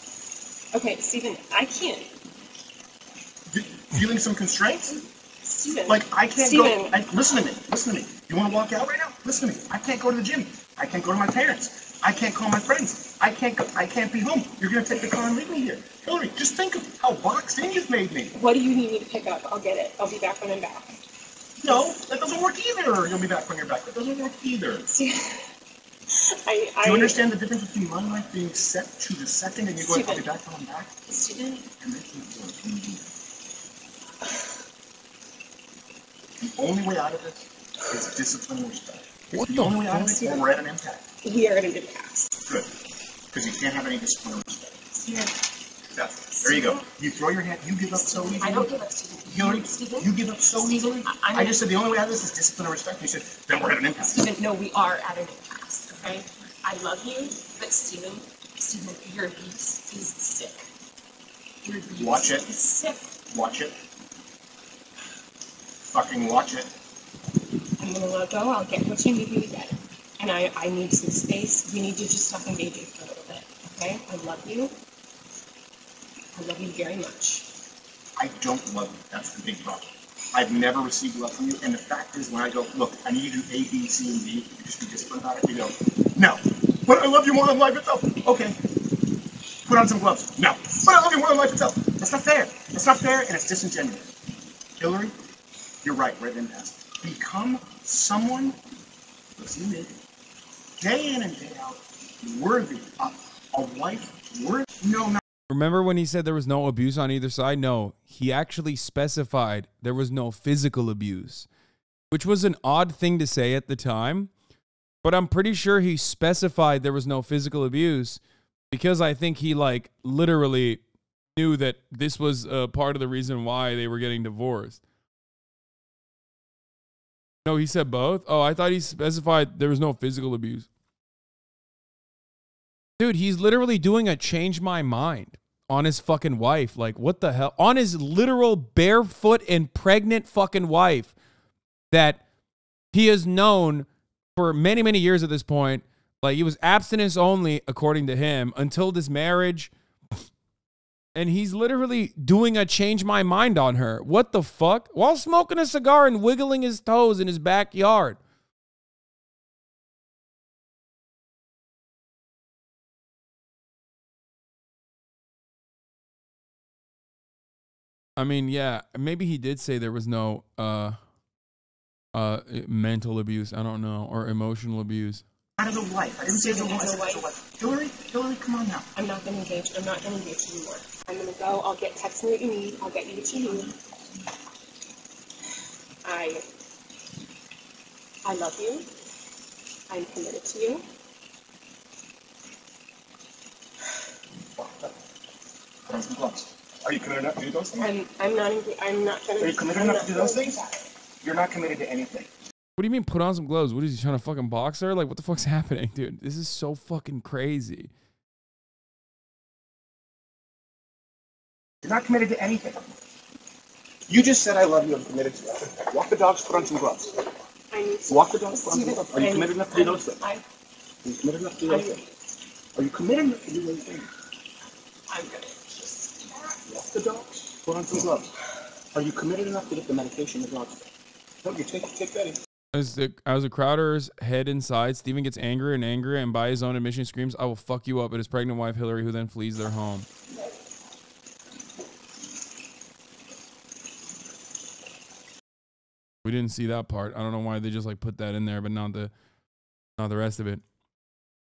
Okay, Steven, I can't. Feeling some constraints? Steven. Like I can't Steven. go. I, listen to me. Listen to me. You want to walk out right now? Listen to me. I can't go to the gym. I can't go to my parents. I can't call my friends. I can't. Go, I can't be home. You're gonna take the car and leave me here. Hillary, just think of how boxed in you've made me. What do you need me to pick up? I'll get it. I'll be back when I'm back. No, that doesn't work either. You'll be back when you're back. That doesn't work either. See, I, I Do you understand the difference between my life being set to the second and you going, I'll be back when I'm back? Steven, And making it work. Can you do that? The only way out of this is discipline and respect. What the the only way out of fuck? it, we're at an impasse. we are at an impasse. Good. Because you can't have any discipline. Steven, That's, there you go. You throw your hand, you give up so easily. I don't give up, Steven. Hillary, Steven, you give up so easily. I- I'm- just said the only way out of this is discipline and respect. And you said, then we're at an impasse. Steven, no, we are at an impasse, okay? I love you, but Steven, Steven, your abuse is sick. Your abuse Watch it. is sick. Watch it. Fucking watch it. I'm gonna let go. I'll get what you need me to get. And I, I need some space. We need to just stop engaging for a little. Okay? I love you. I love you very much. I don't love you. That's the big problem. I've never received love from you. And the fact is, when I go, look, I need you to do A, B, C, and D, you just be disciplined about it. You go, no. But I love you more than life itself. Okay. Put on some gloves. No. But I love you more than life itself. That's not fair. That's not fair, and it's disingenuous. Hillary, you're right. We're at an. Become someone, listen to me, day in and day out, worthy of a wife worthy. No, not. Remember when he said there was no abuse on either side? No, he actually specified there was no physical abuse, which was an odd thing to say at the time. But I'm pretty sure he specified there was no physical abuse because I think he like literally knew that this was uh, part of the reason why they were getting divorced. No, he said both. Oh, I thought he specified there was no physical abuse. Dude, he's literally doing a change my mind on his fucking wife. Like, what the hell? On his literal barefoot and pregnant fucking wife that he has known for many, many years at this point. Like, he was abstinence only, according to him, until this marriage. And he's literally doing a change my mind on her. What the fuck? While smoking a cigar and wiggling his toes in his backyard. I mean, yeah, maybe he did say there was no uh uh mental abuse, I don't know, or emotional abuse. Out of the wife. I didn't say the As a wife. I said the wife. wife. Hillary, Hillary, come on now. I'm not gonna engage. I'm not gonna engage anymore. I'm gonna go. I'll get text me what you need. I'll get you what you need. I I love you. I'm committed to you. Put on some gloves. Are you committed enough to do those things? I'm I'm not enga- I'm not gonna Are you committed I'm enough to do those things? that. You're not committed to anything. What do you mean put on some gloves? What is he trying to fucking box her? Like what the fuck's happening, dude? This is so fucking crazy. You're not committed to anything. You just said I love you. I'm committed to it. Walk the dogs. Put on some gloves. I need to Walk the dogs. Put on some gloves. Are you committed enough to do those things? Are you committed enough to do those things? Are you committed enough to do those things? I'm gonna the dogs. Put on some gloves. Are you committed enough to get the medication the? No, you take take Betty. As the as the Crowder's head inside, Steven gets angrier and angrier and by his own admission screams, I will fuck you up at his pregnant wife Hillary, who then flees their home. We didn't see that part. I don't know why they just like put that in there, but not the not the rest of it.